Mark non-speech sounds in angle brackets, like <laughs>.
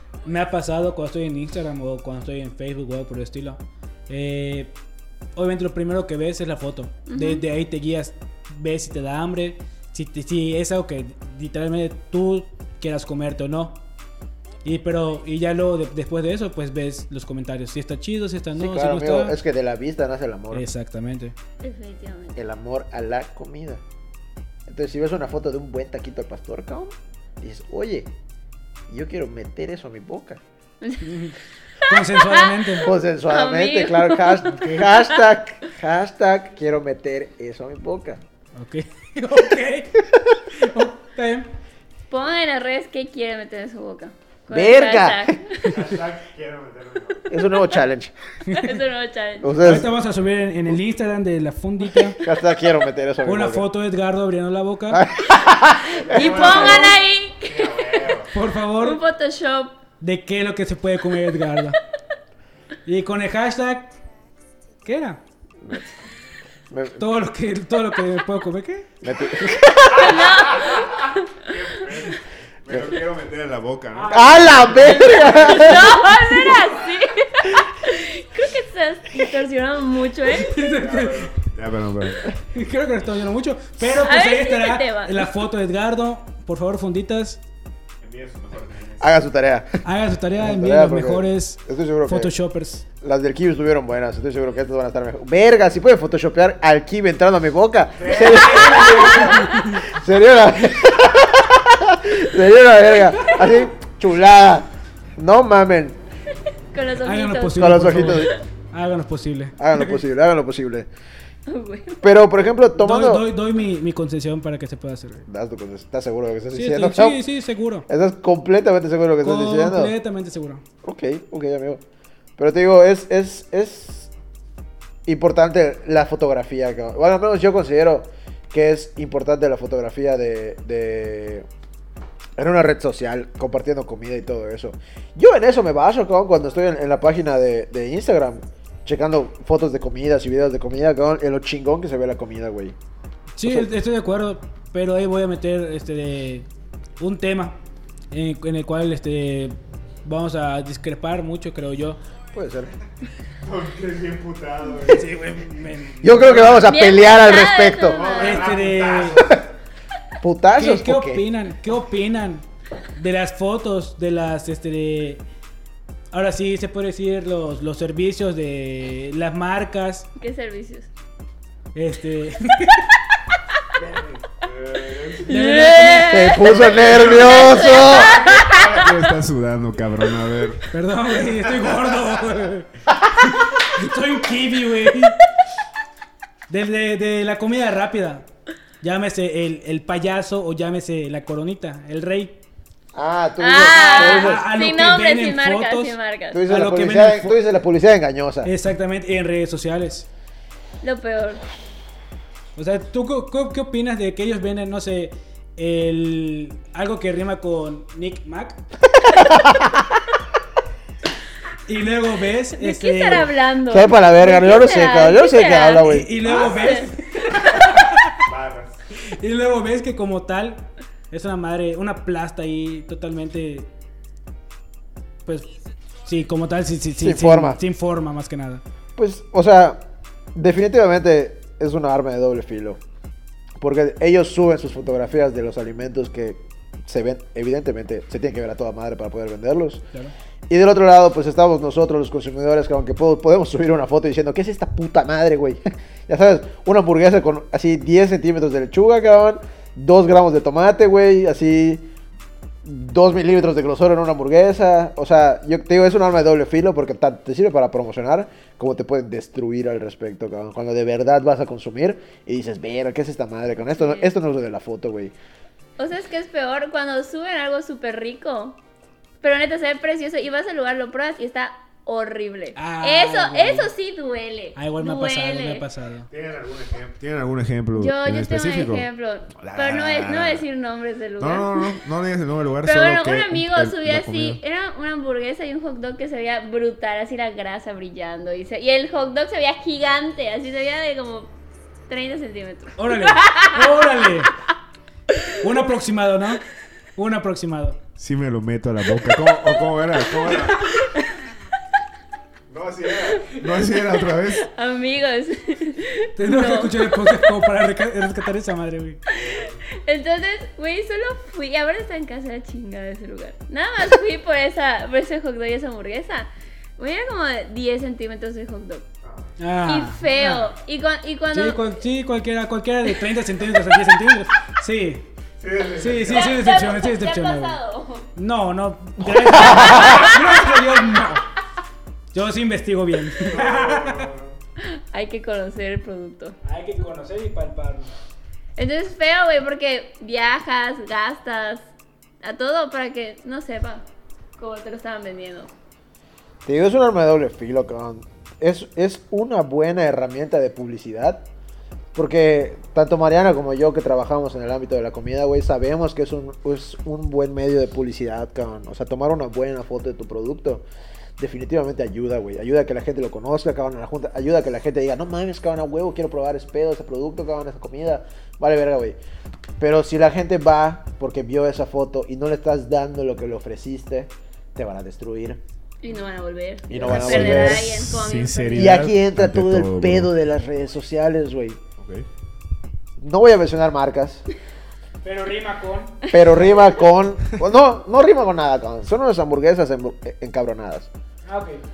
me ha pasado cuando estoy en Instagram o cuando estoy en Facebook o algo por el estilo. eh, obviamente, lo primero que ves es la foto. Desde ahí te guías, ves si te da hambre, si, te- si es algo que literalmente tú quieras comerte o no. Y, pero, y ya luego, de- después de eso, pues ves los comentarios. Si está chido, si está no, sí, si claro, no amigo, está. es que de la vista nace el amor. Exactamente. definitivamente. El amor a la comida. Entonces, si ves una foto de un buen taquito al pastor, cabrón, dices, oye, yo quiero meter eso a mi boca. Consensuadamente. Consensuadamente, Amigo. Pues claro, has- hashtag, hashtag, quiero meter eso a mi boca. ok. <laughs> ok. Está bien. Pongan en las redes qué quiere meter en su boca. Con <laughs> el ¡Verga! hashtag. Es un nuevo challenge. es un nuevo challenge. Ustedes, Ahorita vamos a subir en, en el Instagram de la fundita hashtag, quiero meter eso a mi una boca. foto de Edgardo abriendo la boca. Ah. Y pongan ahí Por un favor, Photoshop. de qué es lo que se puede comer Edgardo. Y con el hashtag, ¿qué era? Me- Todo lo que, todo lo que puedo comer, ¿qué? me ti- Me lo quiero meter en la boca, ¿no? Ah. ¡A la verga! No, <laughs> no era <laughs> así. Creo que estás distorsionando mucho, ¿eh? Ya, pero, pero. Creo que lo estoy oyendo mucho. Pero pues A ver, ahí sí te va. estará la foto de Edgardo. Por favor, funditas, Haga su tarea. hagan su tarea, Hagan su envíen tarea los porque mejores estoy seguro que- photoshoppers. Las del Kiwi estuvieron buenas, estoy seguro que estas van a estar mejor. Verga, si puede photoshopear al Kiwi entrando a mi boca. Sería, sería una. sería una verga. Así, chulada. No mamen. Con los Hagan lo ojitos. posible. Con los por favor. ojitos. Hagan lo posible. Hagan lo posible, hagan lo posible. <laughs> Güey. Pero, por ejemplo, tomando. Doy, doy, doy mi, mi concesión para que se pueda hacer. güey. Das tu cosa, ¿Estás seguro de lo que estás Sí, diciendo? estoy- sí, Chao. sí, seguro. ¿Estás completamente seguro de lo que estás diciendo? Completamente seguro. Ok, ok, amigo. Pero te digo, es, es, es importante la fotografía. cabrón. Bueno, al menos yo considero que es importante la fotografía de, de... En una red social, compartiendo comida y todo eso. Yo en eso me baso, cabrón, cuando estoy en, en la página de, de Instagram. Checando fotos de comidas y videos de comida, cabrón. En lo chingón que se ve la comida, güey. Sí, O sea- est- estoy de acuerdo, pero ahí voy a meter este de- un tema en, en el cual este vamos a discrepar mucho, creo yo. Puede ser. eh. Sí, güey, me- Yo creo que vamos a Bien pelear al putada de respecto. tu madre. este de ¿Putazos ¿qué, qué o qué? opinan? ¿Qué opinan de las fotos de las este de- ahora sí se puede decir los los servicios de las marcas ¿Qué servicios? <laughs> este <laughs> Se puso nervioso. Tú estás sudando, cabrón, a ver. Perdón, güey, estoy gordo, güey. Soy un kiwi, güey. De, de- de la comida rápida. Llámese el, el payaso o llámese la coronita, el rey. Ah, tú dices, tú dices- Ah, a lo sin que nombre, ven en sin marcas, fotos, sin marcas. tú dices a la lo que publicidad, ven en tú dices la publicidad engañosa. Exactamente, en redes sociales. Lo peor. O sea, ¿tú qué- qué, qué opinas de que ellos venden, no sé, el, algo que rima con Nick Mac? y luego ves... ¿De este, qué estará hablando? Sepa la verga, ¿De yo no sé, será? cabrón, yo no ¿De sé qué será? habla, güey. y, y luego ves... Barras. <laughs> Y luego ves que como tal es una madre, una plasta ahí totalmente pues sí, como tal sí, sí, sí, Sin forma. Sin forma más que nada. Pues, o sea, definitivamente es una arma de doble filo. Porque ellos suben sus fotografías de los alimentos que se ven, evidentemente, se tienen que ver a toda madre para poder venderlos. Claro. Y del otro lado, pues estamos nosotros, los consumidores, que aunque po- podemos subir una foto diciendo, ¿qué es esta puta madre, güey? <laughs> ya sabes, una hamburguesa con así 10 centímetros de lechuga, cabrón, 2 gramos de tomate, güey, así 2 milímetros de grosor en una hamburguesa. O sea, yo te digo, es un arma de doble filo porque tanto te sirve para promocionar como te pueden destruir al respecto, cabrón. Cuando de verdad vas a consumir y dices, verga, ¿qué es esta madre? Con esto, no- Sí. esto no es lo de la foto, güey. O sea, es que es peor cuando suben algo súper rico. Pero neta, se ve precioso y vas al lugar, lo pruebas y está horrible. Ah, eso, güey. eso sí duele. Ah, igual me ha duele. pasado, me ha pasado. ¿Tienen algún ejemplo? ¿Tienen algún ejemplo Yo, en yo tengo específico? un ejemplo. Pero no, es, no voy a decir nombres del lugar. No, no, no, no le digas el nombre del lugar. Pero solo bueno, que un amigo el- subía la así, comida. era una hamburguesa y un hot dog que se veía brutal, así la grasa brillando. Y, se- y el hot dog se veía gigante, así se veía de como 30 centímetros. Órale, órale. Un aproximado, ¿no? Un aproximado. Sí me lo meto a la boca. ¿Cómo, o cómo era? ¿Cómo era? No así era. No así era otra vez. Amigos. <laughs> Tenemos que No. escuchar el podcast como para reca- rescatar esa madre, güey. Entonces, güey, solo fui. Ahora está en casa la chingada de ese lugar. Nada más fui por, esa, por ese hot dog y esa hamburguesa. Güey, era como de 10 centímetros de hot dog. Ah, y feo. ah. Y, cua- y cuando. Sí, cual- sí, cualquiera, cualquiera de 30 centímetros a 10 centímetros. Sí. Sí, sí, sí, Ya- ya- decepciona, sí, ya ha decepciona. güey. pasado. <laughs> No, No, no. Gracias <laughs> gracias a Dios, no. Yo sí investigo bien. Hay que conocer el producto. <laughs> Hay que conocer y palpar. Entonces feo, güey, porque viajas, gastas, a todo para que no sepa cómo te lo estaban vendiendo. Te digo, es un arma de doble filo, cabrón. Es, es una buena herramienta de publicidad. Porque tanto Mariana como yo que trabajamos en el ámbito de la comida, güey, sabemos que es un, es un buen medio de publicidad, cabrón. O sea, tomar una buena foto de tu producto definitivamente ayuda, güey. Ayuda a que la gente lo conozca, cabrón, a la junta. Ayuda a que la gente diga, no mames, cabrón, a huevo, quiero probar ese pedo, ese producto, cabrón, esa comida. Vale, verga, güey. Pero si la gente va porque vio esa foto y no le estás dando lo que le ofreciste, te van a destruir. Y no van a volver. Y no van a Perder volver. a alguien como mi Y Sinceridad. aquí entra ante todo el todo, bro. pedo de las redes sociales, güey. Ok. No voy a mencionar marcas, Pero rima con. pero rima con. o No, no rima con nada, cabrón. Son unas hamburguesas enbu- encabronadas. Ah, ok.